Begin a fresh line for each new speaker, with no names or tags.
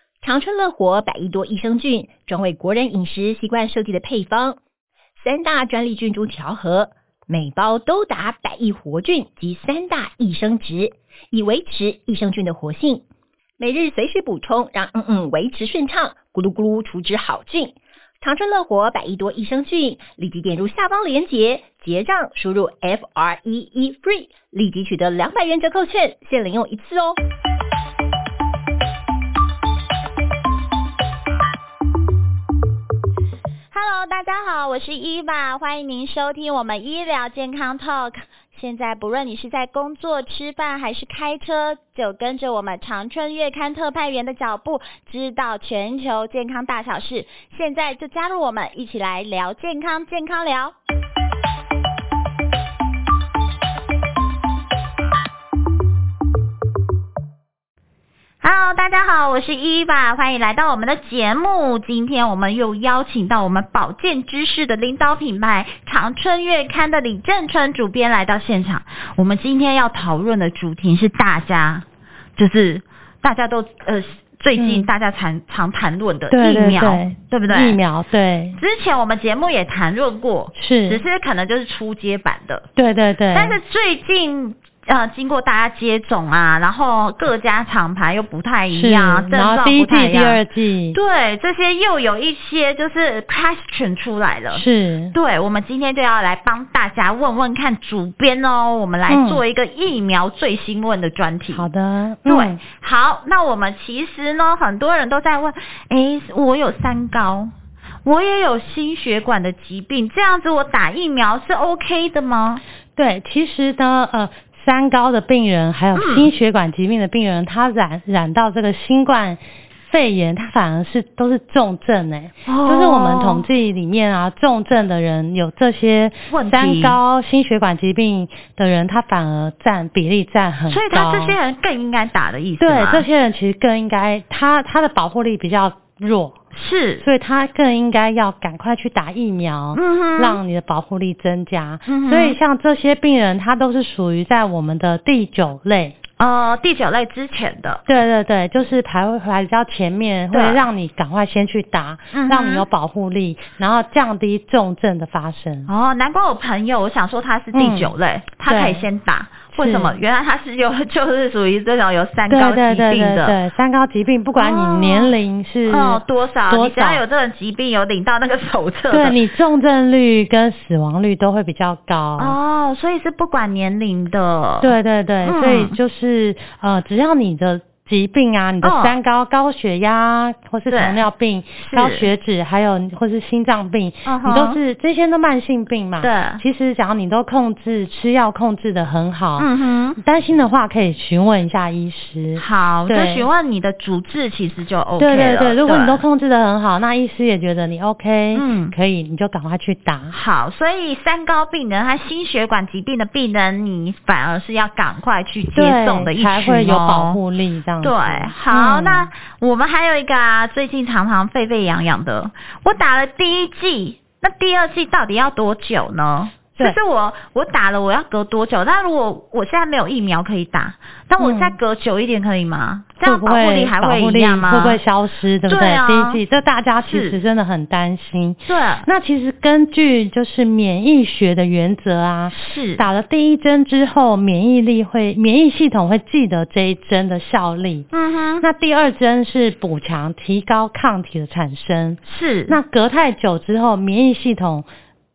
长春乐活百亿多益生菌专为国人饮食习惯设计的配方，三大专利菌株调和，每包都达百亿活菌及三大益生值，以维持益生菌的活性。每日随时补充，让嗯嗯维持顺畅，咕噜咕噜除脂好菌。长春乐活百亿多益生菌，立即点入下方链接结账，输入 F R E E FREE，立即取得两百元折扣券，限领用一次哦。
Hello，大家好，我是伊娃，欢迎您收听我们医疗健康 Talk。现在不论你是在工作、吃饭还是开车，就跟着我们长春月刊特派员的脚步，知道全球健康大小事。现在就加入我们，一起来聊健康，健康聊。Hello，大家好，我是伊娃，欢迎来到我们的节目。今天我们又邀请到我们保健知识的领导品牌《长春月刊》的李正春主编来到现场。我们今天要讨论的主题是大家，就是大家都呃最近
嗯
大家常、常谈论的
对
疫
对
苗，
对
不对？
疫。苗对，
之前我们节目也谈论过，只
是，
是可能就是初阶版的，
对对对。
但是最近呃，经过大家接种啊，然后各家厂牌又不太一
是，
样，症
然后
状
第一
不太
季、
一
第
样
二，季
对，这些又有一些就是 question 出来了。
是，
对，我们今天就要来帮大家问问看主编哦，我们来
嗯
做一个疫苗最新问的专题。
好的，
对，
嗯
好，那我们其实呢，很多人都在问，诶，我有三高，我也有心血管的疾病，这样子我打疫苗是 OK 的吗？
对，其实呢，呃。三高的病人，还有
嗯
心血管疾病的病人，他染染到这个新冠肺炎，他反而是都是重症哎、
哦
就是我们统计里面啊，重症的人有这些
问题
三高、心血管疾病的人，他反而占比例占很高。
所以他这些人更应该打的意思
对
吗
这些人其实更应该，他他的保护力比较弱，
是，
所以他更应该要赶快去打疫苗，
嗯哼，
让你的保护力增加。
嗯哼
所以像这些病人，他都是属于在我们的第九类。
呃第九类之前的，
对对对，就是排位排比较前面，会
对
让你赶快先去打，
嗯哼
让你有保护力，然后降低重症的发生。
哦，难怪我朋友，我想说他是第九
嗯
类，他可以先打，
是
为什么？原来他是有 就是属于这种有三
对
高
对
疾
对
病
对
的。
对，三高疾病，不管
哦
你年龄是、
哦，多少？
多
你只要
少
有这种疾病，有领到那个手册的
对你重症率跟死亡率都会比较高。
哦，所以是不管年龄的。，
对对对，
嗯
所以就是呃，只要你的疾病啊，你的
哦
三高、高血压或是
对
糖尿病、
是
高血脂，还有或是心脏病，
嗯哼
你都是嗯这些都慢性病嘛。
对
其实只要你都控制，吃药控制的很好。
嗯
担心的话可以询问一下医师
哼，。好，就
对
询问你的主治其实就 OK
对
了。
对对，如果你都控制的很好，那医师也觉得你 OK，
嗯
可以，你就赶快去打。
好，所以三高病人和心血管疾病的病人，你反而是要赶快去接种的一
对，
群、哦、
才会有保。护力这样子。
对，好，
嗯
那我们还有一个啊，最近常常沸沸扬扬的，我打了第一剂，那第二剂到底要多久呢？就
对
是我我打了，我要隔多久？那如果我现在没有疫苗可以打，那我再隔久一点可以吗？这
会
样
不
保护力
会
还
保护
一
力
样吗？
会不会消失？对不
对啊
第一季这大家其
是
实真的很担心。
对，
那其实根据就是免疫学的原则啊，
是
打了第一针之后，免疫力会免疫系统会记得这一针的效力。
嗯哼，
那第二针是补强，提高抗体的产生。
是
那隔太久之后，免疫系统